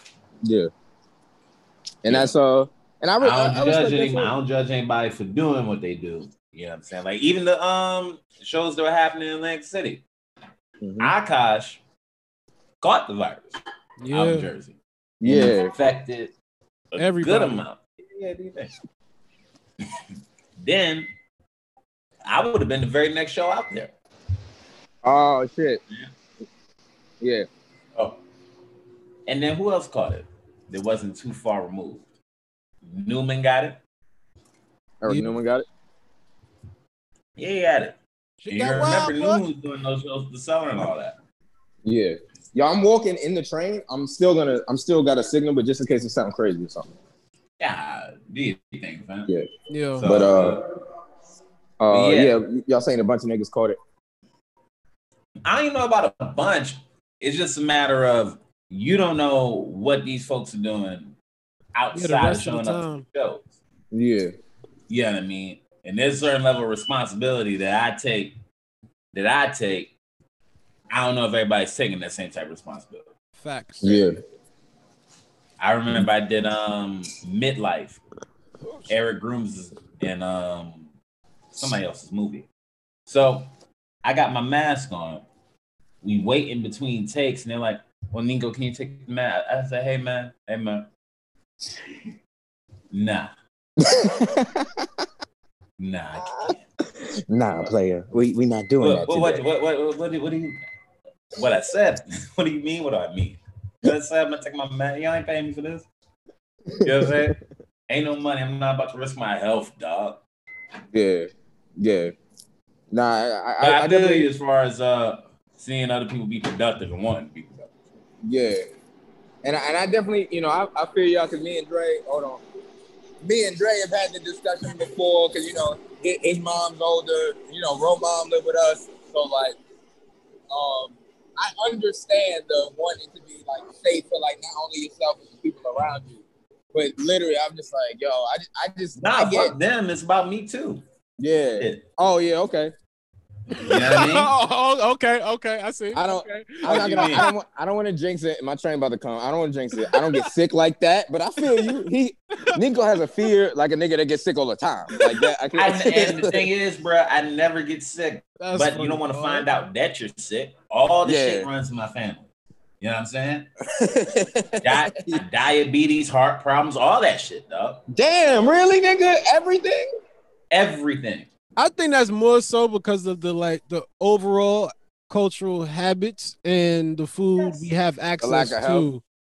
Yeah. And Yeah. that's uh and I, I re- don't I, I respect judge that any, I shit. don't judge anybody for doing what they do. You know what I'm saying? Like even the um shows that were happening in Atlantic City. Mhm. Akash caught the virus out in Mm-hmm. Yeah, Jersey. and Yeah. infected a Everybody. good amount. Yeah, do you think? then I would have been the very next show out there. Oh shit. Yeah. Oh. And then who else caught it? That wasn't too far removed. Newman got it. Eric Yeah. Newman got it. Yeah, he had it. Shit And you got remember wild, Newman boy. was doing those shows, the summer and all that. Yeah. Yo, I'm walking in the train. I'm still gonna I'm still got a signal, but just in case it sounds crazy or something. Yeah, do you think, fam? Yeah. Yeah. So, But, uh, Uh Yeah. yeah. y- y'all saying a bunch of niggas caught it. I don't even know about a bunch. It's just a matter of you don't know what these folks are doing Yeah, outside the of rest of showing the up time. to shows. Yeah. You know what I mean? And there's a certain level of responsibility that I take, that I take. I don't know if everybody's taking that same type of responsibility. Facts. Yeah. I remember I did um Midlife, Eric Grooms and um somebody else's movie. So I got my mask on. We wait in between takes, and they're like, Well, Ningo, can you take the mask? I said, Hey man, hey man. Nah, nah, I can't. nah, player. We we not doing What, what, what, what, what, what, do- what do you? What I said? What do you mean? What do I mean? I said I'm gonna take my man. Y'all ain't paying me for this. You know what I'm saying? Ain't no money. I'm not about to risk my health, dog. Yeah. Yeah. Nah, I I, But I, I, I feel definitely you as far as uh seeing other people be productive and wanting to be productive. Yeah. And I, and I definitely, you know, I, I feel y'all because me and Dre, hold on. Me and Dre have had the discussion before because, you know, his, his mom's older, you know, Ro mom live with us. So, like, um, I understand the wanting to be, like, safe for, like, not only yourself, but the people around you. But literally, I'm just like, yo, I just, I just, Nah, I get- fuck them. It's about me too. yeah. Shit. Oh, yeah, okay. You know what I mean? oh, okay, okay, I see. I don't- Okay. I'm What not you gonna, I mean? don't, want- I don't want to jinx it. My train about to come. I don't want to jinx it. I don't get sick like that, but I feel you. He Nico has a fear like a nigga that gets sick all the time. Like that. I I, can't. and the thing is, bruh, I never get sick, That's but funny, you don't want to dog. find out that you're sick. All the Yeah. shit runs in my family. You know what I'm saying? Di- diabetes, heart problems, all that shit, dog. Damn, really, nigga? Everything? everything. I think that's more so because of the like the overall cultural habits and the food Yes. we have access lack to. of health.